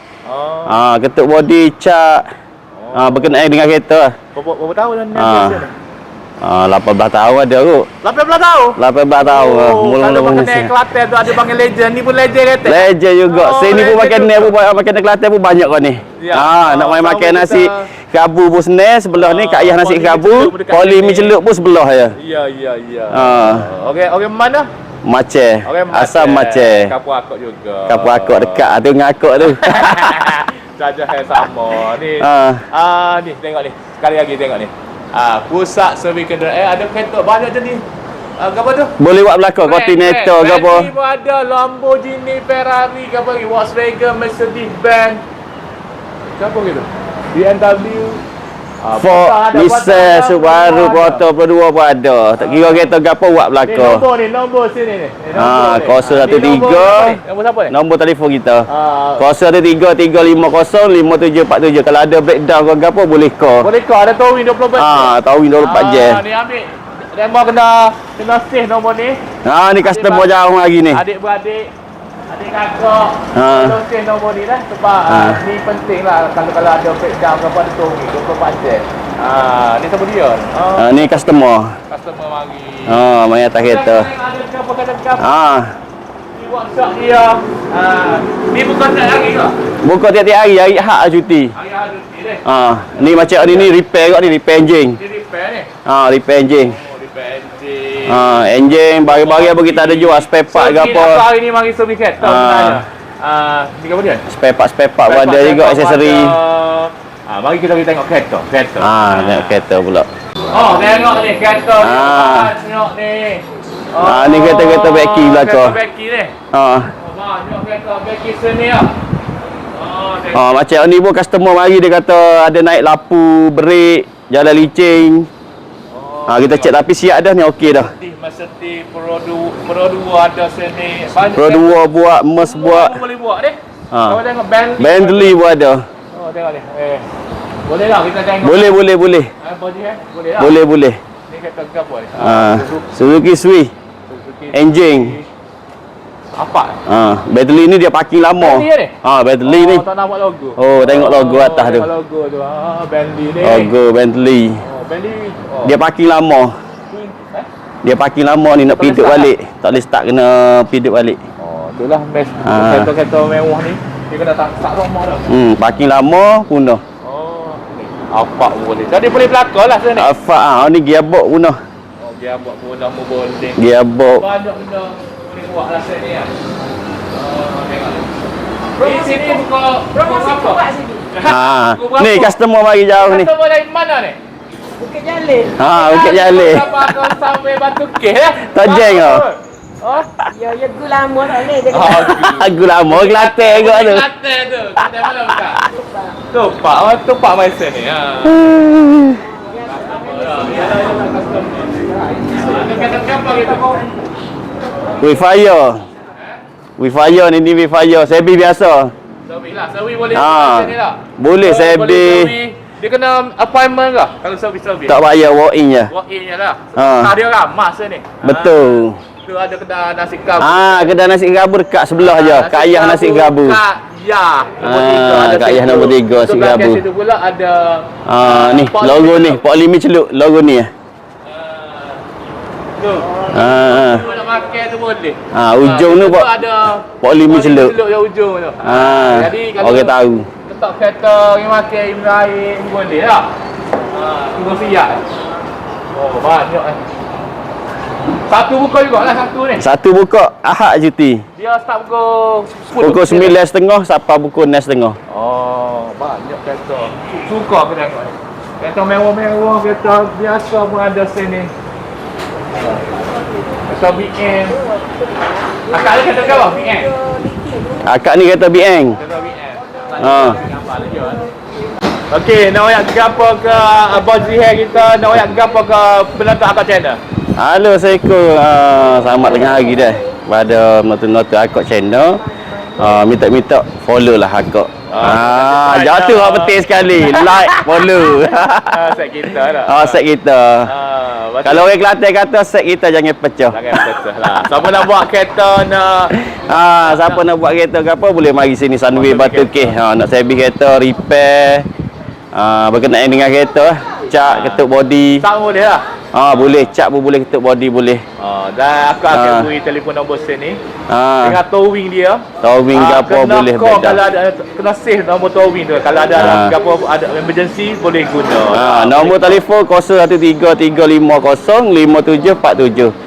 Oh. ah, ketuk body, cat. Ah, berkenaan dengan kereta lah. Berapa, berapa tahun dah ni? Ah. ni? Ah, 18 tahun ada kot. 18 tahun. 18 tahun lah. Oh, Mula-mula kalau pakai. Kelantan tu ada panggil legend. Ni pun legend kereta. Legend juga. Oh, Sini pun juga. ni pun makan Kelantan pun banyak kau ni. Ya. Ah, nak Oh, main sama makan kita- nasi kabu pun senang sebelah ni Oh, kat ayah nasi kabu, poli mi celup pun sebelah ya. Ya, ya, ya. Ah. Okey, okey mana? Maceh. Okey, Asam maceh. Kapu akak juga. Kapu akak dekat tu dengan tu. Jajah yang sama. Ni. Ah. Ah, ni tengok ni. Sekali lagi tengok ni. Ah, pusat servis kenderaan. Eh, ada kereta banyak jenis. Ah, apa tu? Boleh buat belakang ke apa. Bentley pun ada, Lamborghini, Ferrari, ke apa lagi, Volkswagen, Mercedes Benz. Apa gitu? BMW. Ah, Ford, Nissan, pasal ada, Subaru, Pro 2 pun ada. Tak kira kereta gapo buat Ni belakang. nombor ni, nombor sini ni. Ni Ah, nombor ni. kosong Ah, satu ni nombor tiga. siapa ni? Nombor siapa ni? Nombor telefon kita. Ah, 0335057747 kalau ada breakdown ke gapo boleh call. boleh kau ada towing 24 jam. Ah, tahu 24 jam. Ah, ni ambil. Demo kena kena save nombor ni. Ha ni customer jauh lagi ni. Adik beradik, adik kakak. Ah. Kena save nombor ni lah sebab ah. ni penting lah kalau kalau ada breakdown ke apa ada towing 24 jam. Ah, ni siapa dia? Ha ni customer. customer mari. Ha mai atas kereta. Ada apa kata apa? Ha Di workshop dia. Ah, ni bukan tak lagi ke? buka tiap-tiap hari hari hak cuti. Hari hari ni deh. Ha ni macam ni ni repair kat ni repair engine. Ni repair ni. Ha repair engine. Oh. Ha enjin bagi-bagi apa kita ada jual spare part ke So, kita apa. hari ni mari service kereta Ah. sebenarnya. Ah, ni apa dia? Spare part spare part pun ada juga aksesori. Ah, mari kita pergi tengok kereta, kereta. Ha tengok kereta pula. Oh, tengok ni kereta ni. Ah. Tengok ni. Ah, ni kereta-kereta backing belakang. Kereta backing ni. Ha Oh, banyak kereta backing sini ah. Oh, tengok. ha macam ni pun customer mari dia kata ada naik lapu, brek, jalan licin. Oh, Ha kita cek tapi siap dah ni okey dah. Pro 2, Pro 2 ada sini. Banyak. 2 buat, Semua buat, boleh buat deh. Ha. Kau tengok Bentley. Bentley pun ada. Oh, tengok ni. Eh. Boleh lah kita tengok. Boleh boleh boleh. Ah, boleh eh? Boleh lah. Boleh boleh. Ni ke apa ni? Ha Suzuki Swift Suzuki. engine. Apa? Ha Bentley ni dia parking lama. Bentley ni? Ha Bentley oh, ni. tak nampak logo. Oh tengok logo atas tu. Tengok logo tu. Ah, Bentley ni. Logo Bentley. Oh, Bentley. Oh. Dia parking lama. eh? Dia parking lama ni nak Tak start, balik. Tak boleh start kena piduk balik. Oh, itulah mes Ah. kereta-kereta mewah ni. Dia kena tak tak rumah dah. Hmm parking lama punah. Oh. ni. Apa pun boleh. Jadi boleh belakang lah sini. Alfa ah ni gearbox punah. Oh, dia buat benda mu boleh. Gearbox. Banyak benda boleh buat lah sini ya. Oh, tengok. Di sini buka Promosi buka sini. Ha Buku berapa? ni customer mari jauh ni. Customer dari mana ni? Bukit Jalil. Ha Bukit Jalil. Sampai kau sampai Batu Keh ya? Tojeng kau. Oh. Ya, ya gu lama tak boleh. Dia Oh, kata, Aku lama Kelantan juga tu. Kelantan tu. Kelantan mana bukan? Tupak. Oh, tupak mai sini. Ha. With fire. With fire ni ni with fire. Sebi biasa. Sawi lah. Sawi boleh Ha. lah. Boleh, Oh, Sabi. boleh. Dia kena appointment ke? Kalau sawi-sawi. Tak payah walk in je. Walk in je lah. Ha. Ha. Dia ramah sini. Betul. Ha. Tu ada kedai nasi kabur. Ah, kedai nasi gabu dekat sebelah je. Kak Ayah nasi gabu. Kak Ya. Nombor Ah, tiga ada Kak Ayah nombor tiga, nasi Sebelah gabu. situ pula ada Ah, ni Pak logo ni. Pak Limi celuk logo ni. eh. Tu. Ah, Tu nak makan tu boleh. ah ujung tu tu Pak ada Pak Limi celuk. Celuk yang ujung tu. Ah, Jadi kalau orang tahu. Letak kereta pergi makan air air boleh lah. Ha, tunggu siap. Oh, banyak eh. Satu buka juga lah satu ni. Satu buka Ahad cuti. Dia start pukul 10. Pukul 9.30 sampai pukul 6.30. Oh, banyak kereta. Su- Suka aku tengok ni. Kereta mewah-mewah, kereta biasa pun ada sini. Kereta BM. Akak ada kereta apa? BM. Akak ni kata BN. Kereta BM. Ha. Okey, nak wayak gapo ke Abang Zihar kita nak wayak gapo ke penonton akak channel? Halo, Assalamualaikum. Uh, selamat tengah hari dah. Pada menonton-nonton Akok channel. Uh, minta-minta follow lah Akok. Ah, Ah, jatuh lah penting sekali. Like, follow. Ah, set kita dah. oh, set kita. Ah, betul. Kalau orang Kelantan kata set kita jangan pecah. Jangan betul lah. Siapa nak buat kereta nak Ah, siapa nak buat kereta ke apa boleh mari sini Sunway Batu Keh. Ha, nak servis kereta, repair. Ah, berkenaan dengan kereta, cat, ketuk body. tak boleh lah. Ah, boleh cat pun boleh, ketuk body boleh. Ah, dan aku akan Ah. beri telefon nombor sini Ah, dengan towing dia. towing ke Ah, apa boleh bedah. kalau ada kena save nombor towing tu. Kalau ada Ah. apa ada emergency boleh guna. Ha, nombor telefon 0133505747.